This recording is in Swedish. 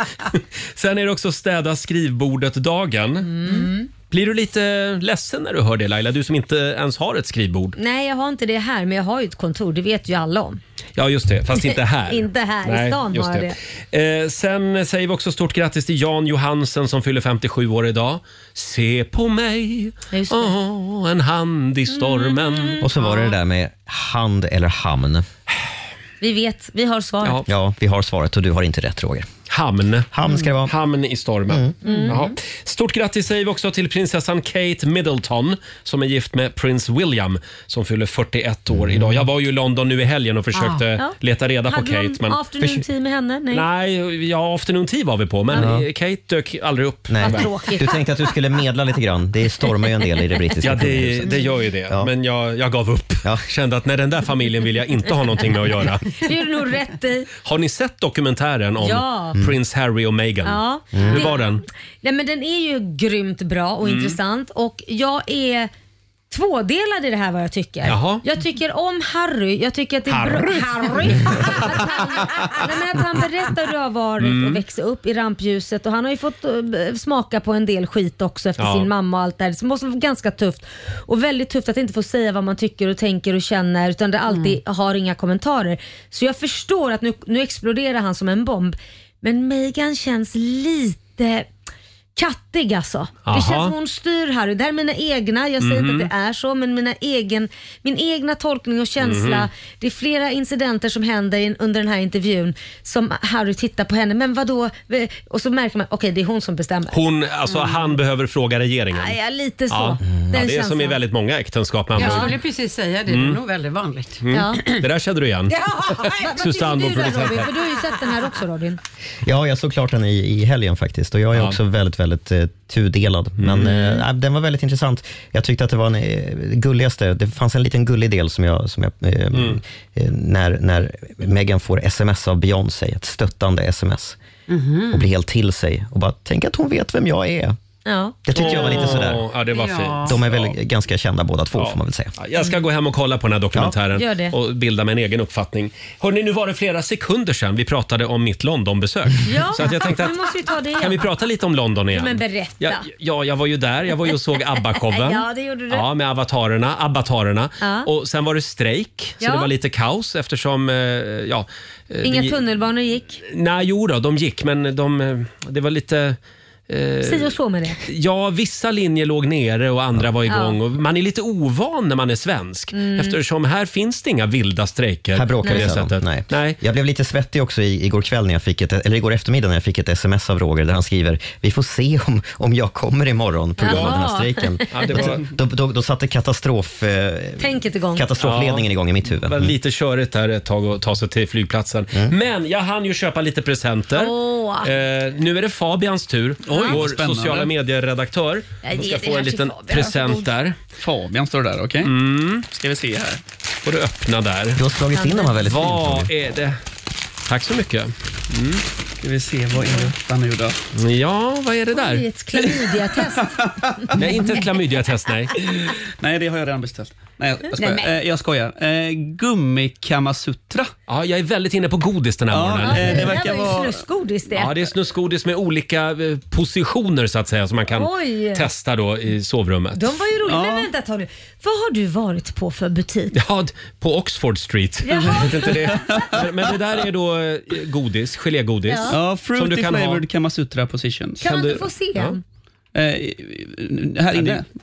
Sen är det också städa skrivbordet-dagen. Mm. Blir du lite ledsen när du hör det Laila? Du som inte ens har ett skrivbord. Nej, jag har inte det här, men jag har ju ett kontor. Det vet ju alla om. Ja, just det. Fast inte här. Inte här. I stan just har jag Eh, sen säger vi också stort grattis till Jan Johansen som fyller 57 år idag. Se på mig, Åh, en hand i stormen. Och så var det det där med hand eller hamn. Vi vet, vi har svaret. Ja. vi har svaret och du har inte rätt Roger. Hamn. Hamn ska det vara. Hamn i stormen. Mm. Jaha. Stort grattis säger vi också till prinsessan Kate Middleton som är gift med prins William som fyller 41 år idag. Jag var ju i London nu i helgen och försökte Mm. Ah. Ja. Ja. leta reda på Hade Kate. någon afternoon tea med henne? Nej. Nej, ja, afternoon tea var vi på, men Ja. Kate dök aldrig upp. Nej. Tyvärr. tråkigt. Du tänkte att du skulle medla lite grann. Det stormar ju en del i det brittiska Ja, det, kungahuset. det gör ju det. Men jag, jag gav upp. Kände att nej, den där familjen vill jag inte ha någonting med att göra. Det gör du nog rätt i. Har ni sett dokumentären om Ja. prins Harry och Meghan? Ja. Mm. Hur var den? Nej, men den är ju grymt bra och Mm. intressant och jag är tvådelad i det här vad jag tycker. Jaha. Jag tycker om Harry. Jag tycker att det är Harry. bra. Harry. Nej, men att han berättar hur det har varit Mm. och växa upp i rampljuset och han har ju fått eh, smaka på en del skit också efter Ja. sin mamma och allt det här. Det måste vara ganska tufft och väldigt tufft att inte få säga vad man tycker och tänker och känner utan det alltid Mm. har inga kommentarer. Så jag förstår att nu, nu exploderar han som en bomb. Men Meghan känns lite kattig alltså. Aha. Det känns som hon styr här. Det här är mina egna, jag säger Mhm. inte att det är så, men mina egen, min egna tolkning och känsla. Mhm. Det är flera incidenter som händer in, under den här intervjun som Harry tittar på henne, men vad då? Och så märker man, okej det är hon som bestämmer. Hon, alltså han behöver fråga regeringen. Mm. Ja, ja, lite så. Ja. Den Ja, det är som känslan. i väldigt många äktenskap med andra Jag ord. skulle precis säga det, det Mm. är nog väldigt vanligt. Mm. Det där kände du igen. Vad Susanne, tycker du vår där, producent Robin? här. För du har ju sett den här också Robin. Ja, jag såg klart den i, i helgen faktiskt och jag är Ja. Mm. också väldigt, väldigt eh, tudelad. Men eh, nej, den var väldigt intressant. Jag tyckte att det var den eh, gulligaste. Det fanns en liten gullig del som jag, som jag eh, Mm. eh, när, när Megan får sms av Beyoncé, ett stöttande sms Mm. och blir helt till sig och bara, tänk att hon vet vem jag är. Ja. Det tyckte jag var lite sådär. Ja, det var fint. De är väl ganska kända båda två Ja. får man väl säga. Ja, Jag ska gå hem och kolla på den här dokumentären Mm. Ja, gör det. och bilda mig en egen uppfattning. Hörrni, nu var det flera sekunder sedan vi pratade om mitt Londonbesök. Ja, Så att jag tänkte nu att, måste vi ta det igen. kan vi prata lite om London igen? Men berätta. Ja, ja, jag var ju där. Jag var ju och såg ABBA-showen. Ja, det gjorde du. Ja, med avatarerna. Abbatarerna. Ja. Och sen var det strejk, så Ja. det var lite kaos eftersom... eh, Ja, eh, Inga det- tunnelbanor gick. Nej, jo då, de gick, men de, eh, det var lite... eh, Si och så med det. Ja, vissa linjer låg nere och andra var igång. Ja. Och man är lite ovan när man är svensk Mm. eftersom här finns det inga vilda strejker. Här bråkar på vi det sällan. sättet. Nej. Jag blev lite svettig också i, igår kväll när jag fick ett, eller igår eftermiddag när jag fick ett sms av Roger där han skriver vi får se om, om jag kommer imorgon på grund av Jaha. den här strejken. Ja, det var- då, då, då satte katastrof, eh, Tänket igång. katastrofledningen igång i mitt huvud. Mm. Det var lite körigt där ett tag att ta sig till flygplatsen. Men jag hann ju köpa lite presenter. Åh. Eh, nu är det Fabians tur, vår spännande. sociala medieredaktör. Jag Hon ger ska det få här en till liten Fabian. present där. Fabian står där, okej. Mm. Ska vi se här. Får du öppna där. Du har slagit in dem här väldigt Vad fint, är det? Tack så mycket. Mm. Ska vi se, vad är detta nu då? Ja, vad är det Det är där? ett klamydiatest. Nej, inte ett klamydiatest, nej. Nej, det har jag redan beställt. Nej, jag skojar. Nej, men- Eh, Jag skojar. Eh, Gummikammasutra. Ja, jag är väldigt inne på godis den här morgonen. Ja, eh, det Det verkar här var vara... ju snuskgodis det. Ja, det är snuskgodis med olika eh, positioner så att säga som man kan Oj. testa då i sovrummet. De var ju roliga. Ja. Men vänta ett tag nu. Vad har du varit på för butik? Ja, d- på Oxford Street. Jaha. Jag vet inte det. Men- Men det där är då eh, godis, gelégodis. Ja. Ja, som du fruity kan ha. flavored Kamasutra position. Kan man inte få se en? Eh, här inne.